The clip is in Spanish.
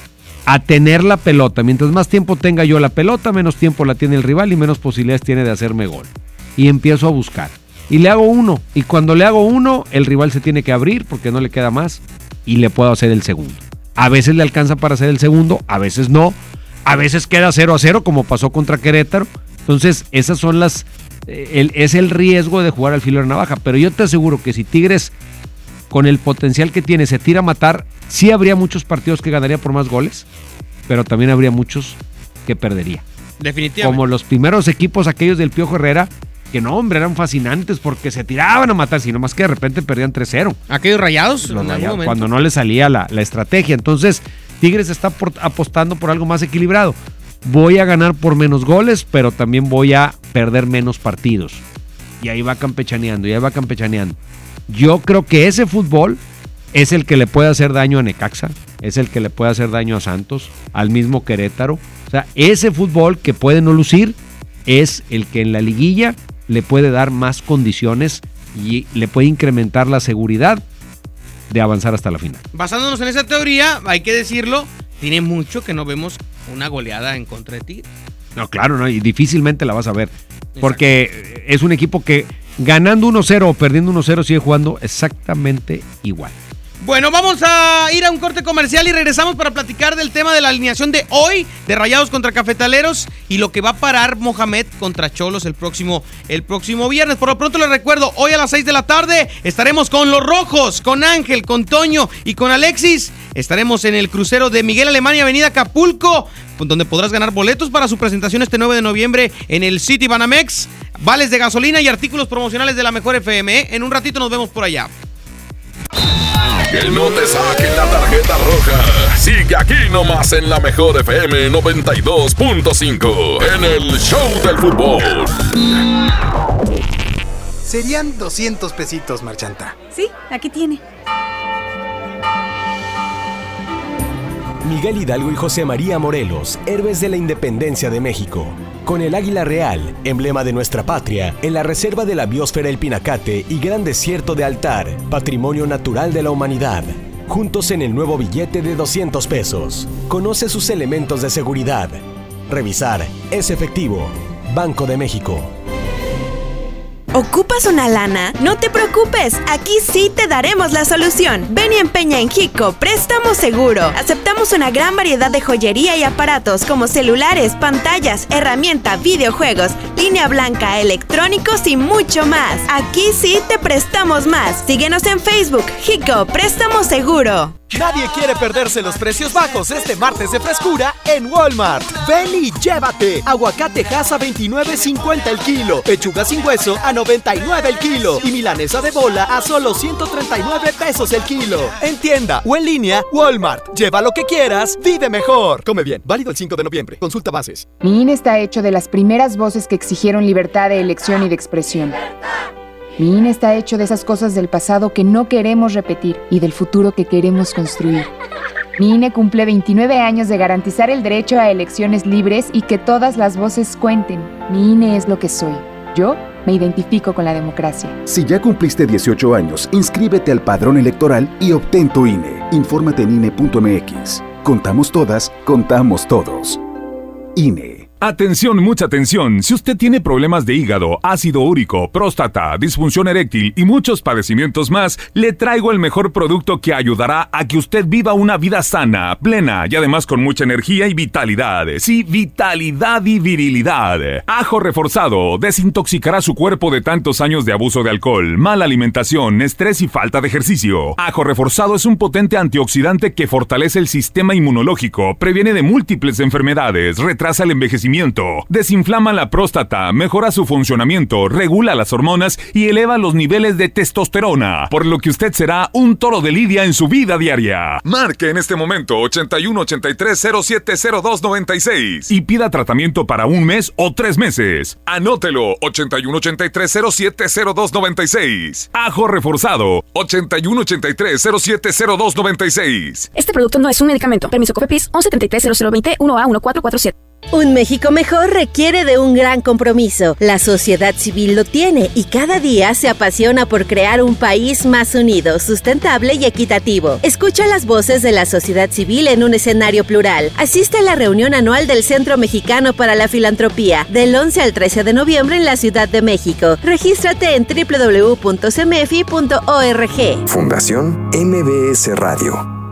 A tener la pelota. Mientras más tiempo tenga yo la pelota, menos tiempo la tiene el rival y menos posibilidades tiene de hacerme gol. Y empiezo a buscar. Y le hago uno. Y cuando le hago uno, el rival se tiene que abrir porque no le queda más. Y le puedo hacer el segundo. A veces le alcanza para hacer el segundo, a veces no. A veces queda 0 a 0 como pasó contra Querétaro. Entonces, esas son las... eh, el- es el riesgo de jugar al filo de la navaja. Pero yo te aseguro que si Tigres con el potencial que tiene, se tira a matar, sí habría muchos partidos que ganaría por más goles, pero también habría muchos que perdería. Definitivamente. Como los primeros equipos, aquellos del Piojo Herrera, que no, hombre, eran fascinantes porque se tiraban a matar, sino más que de repente perdían 3-0. Aquellos rayados, Los Rayados, cuando no le salía la, la estrategia. Entonces, Tigres está apostando por algo más equilibrado. Voy a ganar por menos goles, pero también voy a perder menos partidos. Y ahí va campechaneando, y ahí va campechaneando. Yo creo que ese fútbol es el que le puede hacer daño a Necaxa, es el que le puede hacer daño a Santos, al mismo Querétaro. O sea, ese fútbol que puede no lucir es el que en la liguilla le puede dar más condiciones y le puede incrementar la seguridad de avanzar hasta la final. Basándonos en esa teoría, hay que decirlo, tiene mucho que no vemos una goleada en contra de Tigres. No, claro, no, y difícilmente la vas a ver. Porque es un equipo que ganando 1-0 o perdiendo 1-0 sigue jugando exactamente igual. Bueno, vamos a ir a un corte comercial y regresamos para platicar del tema de la alineación de hoy de Rayados contra Cafetaleros y lo que va a parar Mohamed contra Cholos el próximo, el próximo viernes. Por lo pronto les recuerdo, hoy a las 6 de la tarde estaremos con los Rojos, con Ángel, con Toño y con Alexis. Estaremos en el crucero de Miguel Alemania, Avenida Acapulco, donde podrás ganar boletos para su presentación este 9 de noviembre en el City Banamex, vales de gasolina y artículos promocionales de la Mejor FM. ¿eh? En un ratito nos vemos por allá. Que no te saquen la tarjeta roja. Sigue aquí nomás en la mejor FM 92.5 en el Show del Fútbol. Serían 200 pesitos, Marchanta. Sí, aquí tiene. Miguel Hidalgo y José María Morelos, héroes de la independencia de México. Con el águila real, emblema de nuestra patria, en la reserva de la biosfera El Pinacate y Gran Desierto de Altar, patrimonio natural de la humanidad. Juntos en el nuevo billete de 200 pesos. Conoce sus elementos de seguridad. Revisar es efectivo. Banco de México. ¿Ocupas una lana? No te preocupes, aquí sí te daremos la solución. Ven y empeña en Hico, préstamo seguro. Aceptamos una gran variedad de joyería y aparatos como celulares, pantallas, herramienta, videojuegos, línea blanca, electrónicos y mucho más. Aquí sí te prestamos más. Síguenos en Facebook, Hico, préstamo seguro. Nadie quiere perderse los precios bajos este martes de frescura en Walmart. Ven y llévate. Aguacate Hass a 29.50 el kilo. Pechuga sin hueso a 99 el kilo. Y milanesa de bola a solo 139 pesos el kilo. En tienda o en línea, Walmart. Lleva lo que quieras, vive mejor. Come bien. Válido el 5 de noviembre. Consulta bases. Mi INE está hecho de las primeras voces que exigieron libertad de elección y de expresión. Mi INE está hecho de esas cosas del pasado que no queremos repetir y del futuro que queremos construir. Mi INE cumple 29 años de garantizar el derecho a elecciones libres y que todas las voces cuenten. Mi INE es lo que soy. Yo me identifico con la democracia. Si ya cumpliste 18 años, inscríbete al padrón electoral y obtén tu INE. Infórmate en INE.mx. Contamos todas, contamos todos. INE. Atención, mucha atención. Si usted tiene problemas de hígado, ácido úrico, próstata, disfunción eréctil y muchos padecimientos más, le traigo el mejor producto que ayudará a que usted viva una vida sana, plena y además con mucha energía y vitalidad. Sí, vitalidad y virilidad. Ajo reforzado desintoxicará su cuerpo de tantos años de abuso de alcohol, mala alimentación, estrés y falta de ejercicio. Ajo reforzado es un potente antioxidante que fortalece el sistema inmunológico, previene de múltiples enfermedades, retrasa el envejecimiento desinflama la próstata, mejora su funcionamiento, regula las hormonas y eleva los niveles de testosterona, por lo que usted será un toro de lidia en su vida diaria. Marque en este momento 81 83 0702 96 y pida tratamiento para un mes o tres meses. Anótelo 81 83 0702 96. Ajo reforzado 81 83 0702 96. Este producto no es un medicamento. Permiso COFEPRIS 1173 0020 1A 1447. Un México mejor requiere de un gran compromiso. La sociedad civil lo tiene y cada día se apasiona por crear un país más unido, sustentable y equitativo. Escucha las voces de la sociedad civil en un escenario plural. Asiste a la reunión anual del Centro Mexicano para la Filantropía del 11 al 13 de noviembre en la Ciudad de México. Regístrate en www.cmefi.org. Fundación MBS Radio.